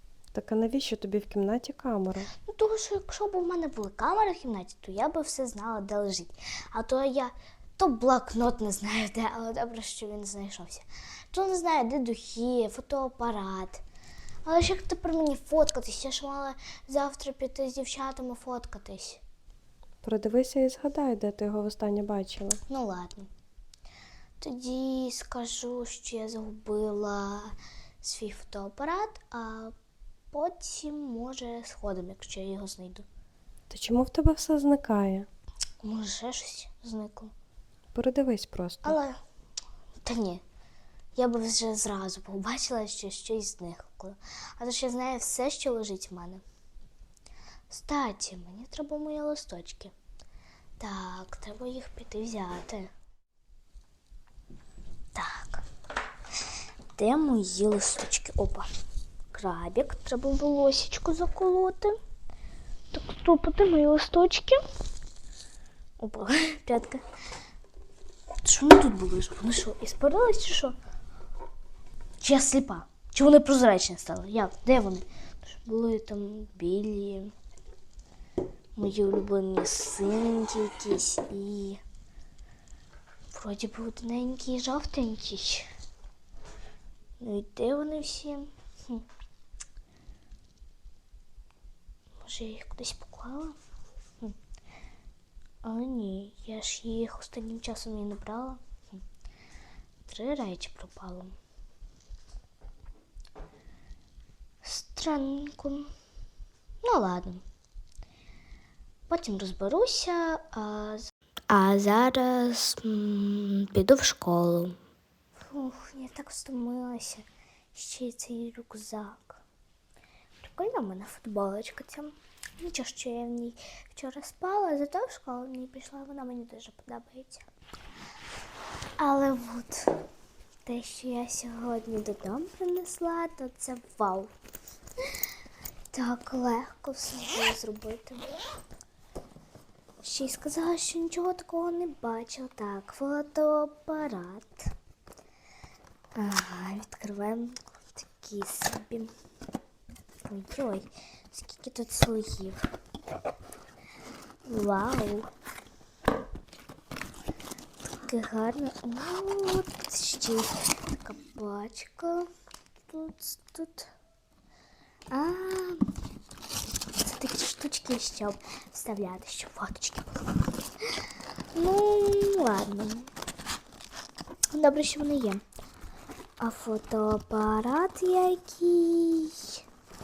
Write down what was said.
Так а навіщо тобі в кімнаті камера? Ну, тому що якщо б у мене були камери в кімнаті, то я би все знала, де лежить. А то я то блокнот не знаю де, але добре, що він знайшовся. То не знаю, де духи, фотоапарат. Але ж як тепер мені фоткатись? Я ж мала завтра піти з дівчатами фоткатись. Продивися і згадай, де ти його востаннє бачила. Ну ладно. Тоді скажу, що я загубила свій фотоапарат, а потім, може, сходом, якщо я його знайду. Та чому в тебе все зникає? Може, ще щось зникло. Передивись просто. Але та ні. Я би вже зразу побачила, що щось зникло. А то ж я знаю все, що лежить в мене. Статі, мені треба мої листочки. Так, треба їх піти взяти. Так. Де мої листочки? Опа. Крабік, треба волосічку заколоти. Так, стоп, мої листочки? Опа, п'ятка. Що вони тут були? Вони що, і спарились чи що? Чи я сліпа? Чи вони прозрачні стали? Як? Де вони? Були там білі, мої улюблені синенькі якісь і. Вроді би одненький і жовтенький. Ну і де вони всі? Хм. Може я їх кудись поклала? Але ні, я ж їх останнім часом і не брала. Три речі пропало. Странненько. Ну ладно. Потім розберуся, а, А зараз м, піду в школу. Фух, я так встомилася. Ще цей рюкзак. Прикольна в мене футболочка ця. Нічого, що я в ній вчора спала, зато в школу в ній пішла, вона мені дуже подобається. Але от те, що я сьогодні додому принесла, то це вау. Так легко все зробити. Ще й сказала, що нічого такого не бачила. Так, фотоапарат. Ага, відкриваємо такі собі. Ой-ой, скільки тут слоїв. Вау! Таке гарне. вот, тут ще пачка. Тут, тут. А, це такі штучки, щоб вставляти, еще фоточки. Ну, ладно. Добре, що вони є. А фотоаппарат який.